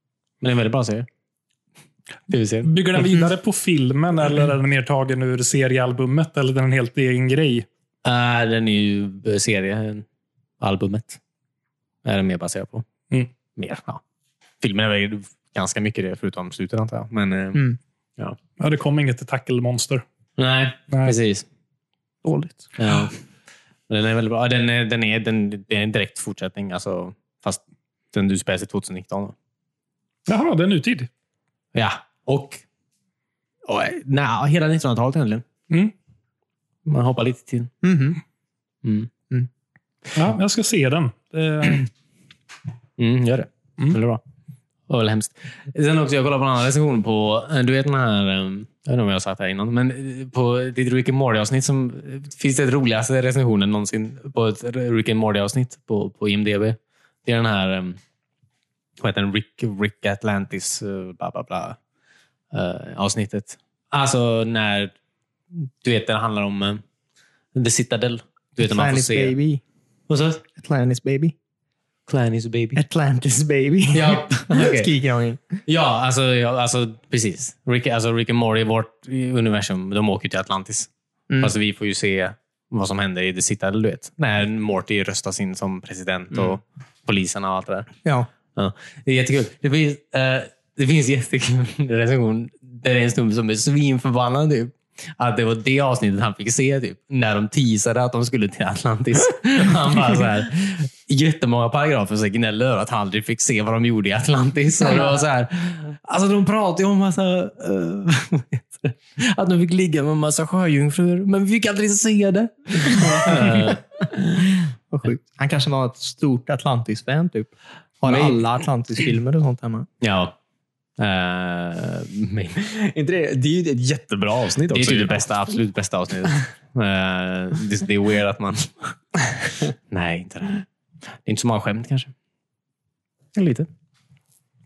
Men det är en väldigt bra serie. Tv-serien. Bygger den vidare på filmen eller är den mer tagen ur seriealbumet? Eller är den en helt egen grej? Uh, den är ju serien, albumet. Är den mer baserad på. Mm. Mer, ja. Filmen är väl ganska mycket det, förutom slutet antar jag. Men, eh, Mm. Ja, det kom inget tackelmonster. Nej, Nej. precis. Dåligt. Ja. Men Den är väldigt bra. Ja, Den är, den är, den, det är en direkt fortsättning, alltså, fast den du spelar sig 2019. då. Jaha, det är nutid. Ja, och, och eh, nej, hela 1900-talet egentligen. Mm. Man hoppar lite till. Mhm. Mm. Ja, jag ska se den. Eh, Mm, gör det. Mm. Väldigt bra. Det var väl hemskt. Sen också, jag kollade på en annan recension på, eh, du vet den här, eh, jag vet inte om jag har sagt det här innan, men eh, på ditt Rick and Morty-avsnitt som, eh, finns det roligaste recensionen någonsin på ett Rick and Morty-avsnitt på, på IMDB. Det är den här, eh, vad heter den, Rick, Rick Atlantis, eh, bla bla bla, eh, avsnittet. Alltså när, du vet, det handlar om eh, The Citadel. Du vet, när man får Atlantis se... baby. Vad sa du? Atlantis baby. Clanny's baby. Atlantis baby. Ja, okej. Skriker han in. Ja, alltså, ja, alltså precis. Rick, alltså Rick och Morty, vårt universum, de åker till Atlantis. Mm. Fast vi får ju se vad som händer i The Citadel, du vet. När Morty röstas in som president och poliserna och allt det där. Ja. Ja, det är jättekul. Det finns, eh, det finns jättekul recension där är en snubbe som är svinförbannad typ. Att det var det avsnittet han fick se, typ, när de teasade att de skulle till Atlantis. Han bara så här, jättemånga paragrafer så gnäller över att han aldrig fick se vad de gjorde i Atlantis. Och det var så här, alltså de pratade ju om massa, eh, att de fick ligga med en massa sjöjungfrur, men vi fick aldrig se det. Vad sjukt. Han kanske var ett stort Atlantis-fan. Typ. Har Nej. alla Atlantis-filmer och sånt hemma. ja. Eh, men- Inte det, det är ju ett jättebra avsnitt Det är också. typ det bästa, absolut bästa avsnittet. Eh, det, det är weird att man... Nej, inte det. Det är inte så många skämt kanske. Lite.